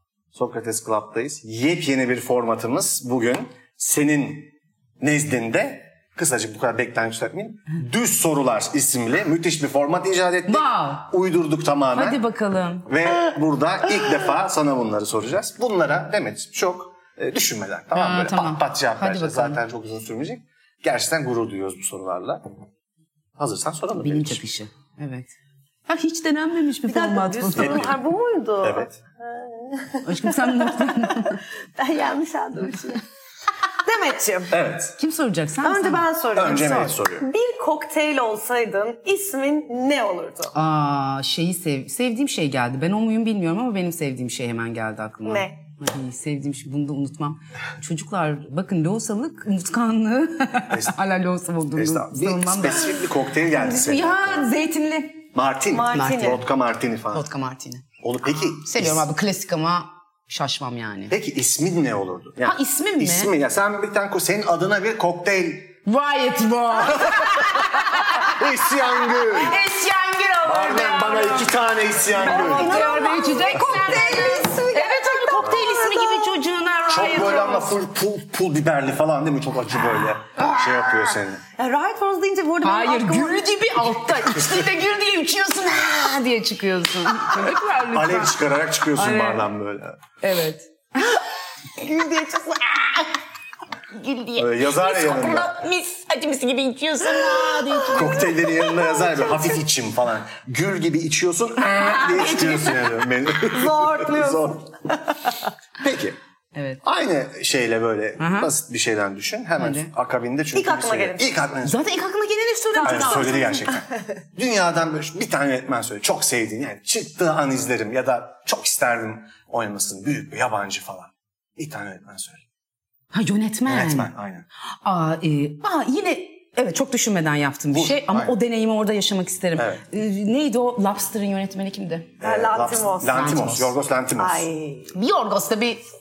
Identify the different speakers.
Speaker 1: Sokrates Club'dayız. Yepyeni bir formatımız bugün senin nezdinde kısacık bu kadar beklenti tutmayayım. Düz Sorular isimli müthiş bir format icat ettik.
Speaker 2: Wow.
Speaker 1: Uydurduk tamamen.
Speaker 2: Hadi bakalım.
Speaker 1: Ve burada ilk defa sana bunları soracağız. Bunlara Demet çok e, düşünmeden tamam mı?
Speaker 2: Ha,
Speaker 1: böyle
Speaker 2: tamam.
Speaker 1: pat pat cevap
Speaker 2: Hadi
Speaker 1: vereceğiz.
Speaker 2: bakalım.
Speaker 1: Zaten çok uzun sürmeyecek. Gerçekten gurur duyuyoruz bu sorularla. Hazırsan soralım.
Speaker 2: Benim
Speaker 1: Demet'ciğim.
Speaker 2: çakışı. Evet. Ha, hiç denenmemiş bir,
Speaker 3: Bir dakika
Speaker 2: format bu.
Speaker 3: düz sorun. Ha, bu muydu?
Speaker 1: Evet.
Speaker 2: Aşkım sen nokta.
Speaker 3: Ben yanlış anlamışım. Demetciğim.
Speaker 1: Evet.
Speaker 2: Kim soracak? Sen
Speaker 3: Önce
Speaker 2: sen.
Speaker 3: ben soruyorum.
Speaker 1: Önce
Speaker 3: sor.
Speaker 1: Mehmet soruyor.
Speaker 3: Bir kokteyl olsaydın ismin ne olurdu?
Speaker 2: Aa, şeyi sev sevdiğim şey geldi. Ben o muyum bilmiyorum ama benim sevdiğim şey hemen geldi aklıma.
Speaker 3: Ne?
Speaker 2: Ay, sevdiğim şey bunu da unutmam. Çocuklar bakın loğusalık unutkanlığı. Hala loğusam olduğunu
Speaker 1: Estağfurullah. Bir
Speaker 2: savunmam da.
Speaker 1: spesifik bir şey. kokteyl geldi senin.
Speaker 2: Ya zeytinli.
Speaker 1: Martini.
Speaker 3: Martini.
Speaker 1: Vodka martini falan.
Speaker 2: Vodka martini.
Speaker 1: Olur peki.
Speaker 2: Seviyorum
Speaker 1: is-
Speaker 2: abi klasik ama şaşmam yani.
Speaker 1: Peki ismin ne olurdu? Yani
Speaker 2: Ha, ismim mi?
Speaker 1: İsmi ya sen bir tane ko- senin adına bir kokteyl.
Speaker 2: Riot War.
Speaker 1: İsyangül.
Speaker 2: Eşyengir olur
Speaker 1: Aynen bana iki tane isyangül.
Speaker 2: Yerde içecek. Kokteyl ismi. Evet öyle kokteyl ismi gibi çocuğuna
Speaker 1: Çok
Speaker 2: Riot
Speaker 1: böyle
Speaker 2: War.
Speaker 1: ama full pul, pul biberli falan değil mi? Çok acı böyle. şey yapıyor seni.
Speaker 3: Ya, Riot Wars deyince bu arada benim
Speaker 2: Hayır
Speaker 3: aklıma-
Speaker 2: gül gibi altta içtiğinde gül diye uçuyorsun ha diye çıkıyorsun. Çocuklar lütfen.
Speaker 1: Alev çıkararak çıkıyorsun
Speaker 2: Alev.
Speaker 1: bardan böyle.
Speaker 2: Evet.
Speaker 3: Gül diye çıksın.
Speaker 2: Gül diye.
Speaker 1: Öyle yazar ya
Speaker 2: mis
Speaker 1: yanında.
Speaker 2: kokulu, mis acı mis gibi içiyorsun ha diye çıkıyorsun.
Speaker 1: Kokteyllerin yanında yazar böyle hafif içim falan. Gül gibi içiyorsun "Aa" diye içiyorsun yani. Beni.
Speaker 3: Zorluyorsun.
Speaker 1: Zor. Peki.
Speaker 2: Evet.
Speaker 1: Aynı şeyle böyle
Speaker 2: Aha.
Speaker 1: basit bir şeyden düşün. Hemen
Speaker 2: Hadi.
Speaker 1: akabinde çünkü
Speaker 3: İlk aklıma
Speaker 1: bir şey-
Speaker 3: gelmiş.
Speaker 1: İlk aklına
Speaker 2: Zaten ilk aklına geleni söyledim.
Speaker 1: Hayır, söyledi gerçekten. Dünyadan böyle bir tane yönetmen söyle. Çok sevdiğin yani çıktığı an izlerim ya da çok isterdim oynamasını. Büyük bir yabancı falan. Bir tane yönetmen söyle.
Speaker 2: Ha
Speaker 3: Hmm.
Speaker 2: yönetmen.
Speaker 1: Yönetmen aynen.
Speaker 2: Aa, e, aa, yine evet çok düşünmeden yaptım bir
Speaker 1: Bu,
Speaker 2: şey ama
Speaker 1: aynen.
Speaker 2: o deneyimi orada yaşamak isterim.
Speaker 1: Evet.
Speaker 2: E, neydi o Lobster'ın yönetmeni kimdi?
Speaker 3: Ha, Lantimos.
Speaker 1: Lantimos. Lantimos. Ee, Yorgos Lantimos.
Speaker 3: Ay.
Speaker 2: Bir Yorgos'ta bir